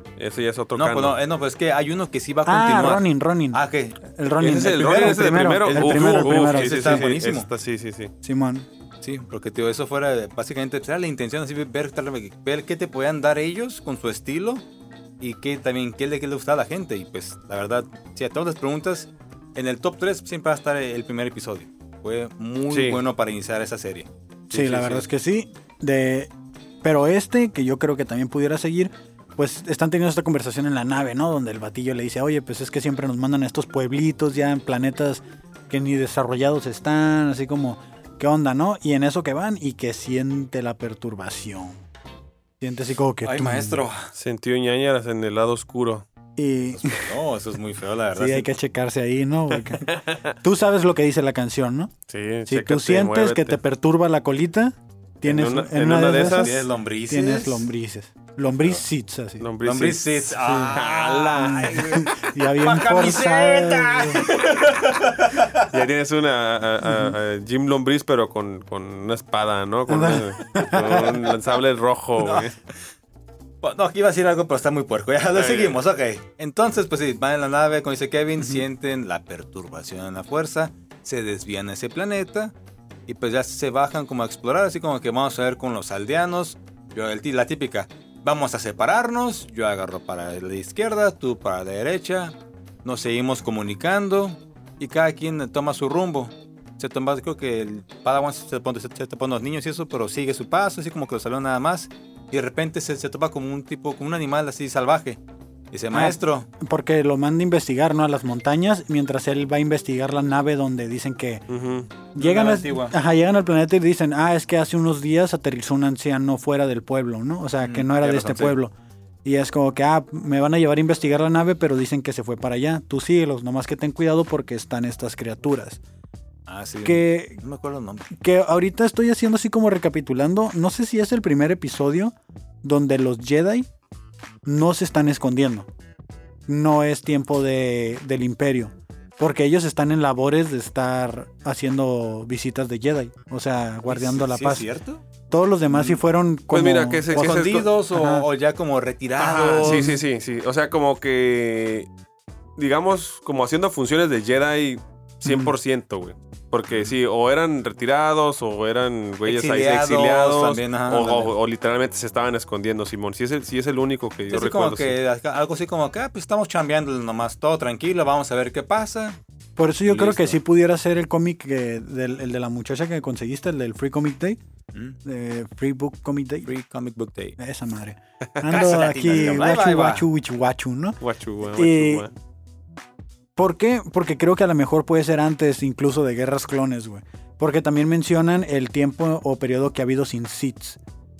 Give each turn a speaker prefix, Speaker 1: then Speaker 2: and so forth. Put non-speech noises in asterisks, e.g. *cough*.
Speaker 1: Ese ya es otro
Speaker 2: No,
Speaker 1: canon.
Speaker 2: pues no, eh, no, pues es que hay uno que sí va a
Speaker 3: Ah,
Speaker 2: continuar.
Speaker 3: Ronin, Ronin.
Speaker 2: Ah, ¿qué?
Speaker 3: El Ronin.
Speaker 1: Ese es el,
Speaker 3: primero,
Speaker 1: Ronin, ese es el primero.
Speaker 3: El
Speaker 1: Uf,
Speaker 3: primero, el
Speaker 1: uf,
Speaker 3: primero.
Speaker 1: Sí, sí,
Speaker 2: Está
Speaker 1: sí, sí,
Speaker 2: buenísimo.
Speaker 1: esta sí, sí, sí.
Speaker 3: Simón.
Speaker 2: Sí, porque tío, eso fuera básicamente pues, era la intención, así ver, tal vez, ver qué te podían dar ellos con su estilo y qué también qué le, qué le gusta a la gente. Y pues la verdad, si a todas las preguntas, en el top 3 siempre va a estar el primer episodio. Fue muy
Speaker 1: Sí.
Speaker 2: bueno para iniciar esa serie.
Speaker 3: Sí,
Speaker 1: Sí,
Speaker 3: la
Speaker 1: sí,
Speaker 3: verdad
Speaker 1: sí.
Speaker 3: es que sí. De... Pero este, que yo creo que también pudiera seguir, pues están teniendo esta conversación en la nave, ¿no? Donde el batillo le dice, oye, pues es que siempre nos mandan a estos pueblitos ya en planetas que ni desarrollados están, así como, ¿qué onda, no? Y en eso que van y que siente la perturbación. Siente así como que...
Speaker 2: Ay,
Speaker 3: tum.
Speaker 2: maestro.
Speaker 1: Sentió ñañaras en el lado oscuro.
Speaker 3: Y...
Speaker 1: Pues,
Speaker 2: No, eso es muy feo, la verdad.
Speaker 3: Sí, hay que checarse ahí,
Speaker 1: *laughs*
Speaker 3: ¿no? Porque tú sabes lo que dice la canción, ¿no?
Speaker 1: Sí,
Speaker 3: Si
Speaker 1: chécate,
Speaker 3: tú sientes que te
Speaker 1: muévete.
Speaker 3: perturba la colita, tienes en una, de, esas,
Speaker 2: Tienes lombrices.
Speaker 3: tienes lombrices. Lombricitas, así.
Speaker 1: Lombrices.
Speaker 2: Lombrices. Ah, ay, güey.
Speaker 3: Ya bien
Speaker 2: ¡Pa' camiseta!
Speaker 3: forzada.
Speaker 1: *laughs* Ya tienes una a- a- a- Jim Lombriz, pero con, con una espada, ¿no? Con,
Speaker 3: Ándale.
Speaker 1: una- con un lanzable
Speaker 3: *laughs*
Speaker 1: rojo, güey.
Speaker 2: No, aquí iba a decir algo, pero está muy puerco. *laughs* Ya lo seguimos, ok. Entonces, pues sí, van en la nave, como dice Kevin, sienten la perturbación en la fuerza, se desvían a ese planeta y pues ya se bajan como a explorar, así como que vamos a ver con los aldeanos. Yo, el ti- la típica, vamos a separarnos, yo agarro para la izquierda, tú para la derecha, nos seguimos comunicando y cada quien toma su rumbo. Se toma, creo que el Padawan se pone, se, se topó los niños y eso, pero sigue su paso, así como que lo salió nada más. Y de repente se, se topa como un tipo, como un animal así salvaje. Dice,
Speaker 1: Ah.
Speaker 2: maestro,
Speaker 3: Porque lo manda a investigar, ¿no? A las montañas, mientras él va a investigar la nave donde dicen que
Speaker 1: Ujú.
Speaker 3: Llegan,
Speaker 2: Nave
Speaker 3: a-
Speaker 2: antigua.
Speaker 3: ajá, llegan al planeta y dicen, ah, es que hace unos días aterrizó un anciano fuera del pueblo, ¿no? O sea, que
Speaker 2: Mm,
Speaker 3: no era de
Speaker 2: tienes
Speaker 3: este
Speaker 2: razón, sí.
Speaker 3: pueblo. Y es como que, ah, me van a llevar a investigar la nave, pero dicen que se fue para allá. Tú síguelos, nomás que ten cuidado porque están estas criaturas.
Speaker 2: ah, sí,
Speaker 3: Que,
Speaker 2: no me acuerdo el nombre.
Speaker 3: que ahorita estoy haciendo así como recapitulando, no sé si es el primer episodio donde los Jedi no se están escondiendo. No es tiempo de, del imperio. Porque ellos están en labores de estar haciendo visitas de Jedi. O sea, guardiando
Speaker 2: Sí,
Speaker 3: la
Speaker 2: sí,
Speaker 3: paz.
Speaker 2: ¿Es cierto?
Speaker 3: Todos los demás sí
Speaker 2: Mm.
Speaker 3: fueron como...
Speaker 1: Pues mira, que se,
Speaker 2: O
Speaker 1: que se esco-
Speaker 2: escondidos o,
Speaker 3: Ajá.
Speaker 2: o ya como
Speaker 1: Ah,
Speaker 2: retirados.
Speaker 1: sí, sí, sí, sí. O sea, como que. Digamos, como haciendo funciones de Jedi 100%, güey. Porque sí, o eran retirados, o eran güeyes ahí
Speaker 2: Exiliados
Speaker 1: exiliados.
Speaker 2: también, ajá,
Speaker 1: o,
Speaker 2: ándale.
Speaker 1: o- o literalmente se estaban escondiendo, Simón. Sí es el, sí es el único que
Speaker 2: Sí,
Speaker 1: yo
Speaker 2: así
Speaker 1: recuerdo.
Speaker 2: como
Speaker 1: sí.
Speaker 2: que acá- algo así como acá, pues estamos chambeando nomás, todo tranquilo, vamos a ver qué pasa.
Speaker 3: Por eso yo creo que
Speaker 2: Listo.
Speaker 3: sí pudiera ser el cómic que- del, el de la muchacha que conseguiste, el del Free Comic Day.
Speaker 1: Mm.
Speaker 3: eh, Free Book Comic Day.
Speaker 2: Free Comic Book Day.
Speaker 3: Esa
Speaker 2: *laughs*
Speaker 3: madre.
Speaker 2: Gracias,
Speaker 3: Ando
Speaker 2: latino,
Speaker 3: aquí,
Speaker 2: digo, bye, bye,
Speaker 3: guachu,
Speaker 2: bye.
Speaker 3: guachu, guichu, guachu, ¿no?
Speaker 1: Guachúa,
Speaker 3: Y-
Speaker 1: guachúa.
Speaker 3: ¿Por qué? Porque creo que a lo mejor puede ser antes incluso de Guerras Clones, güey. Porque también mencionan el tiempo o periodo que ha habido sin Sith.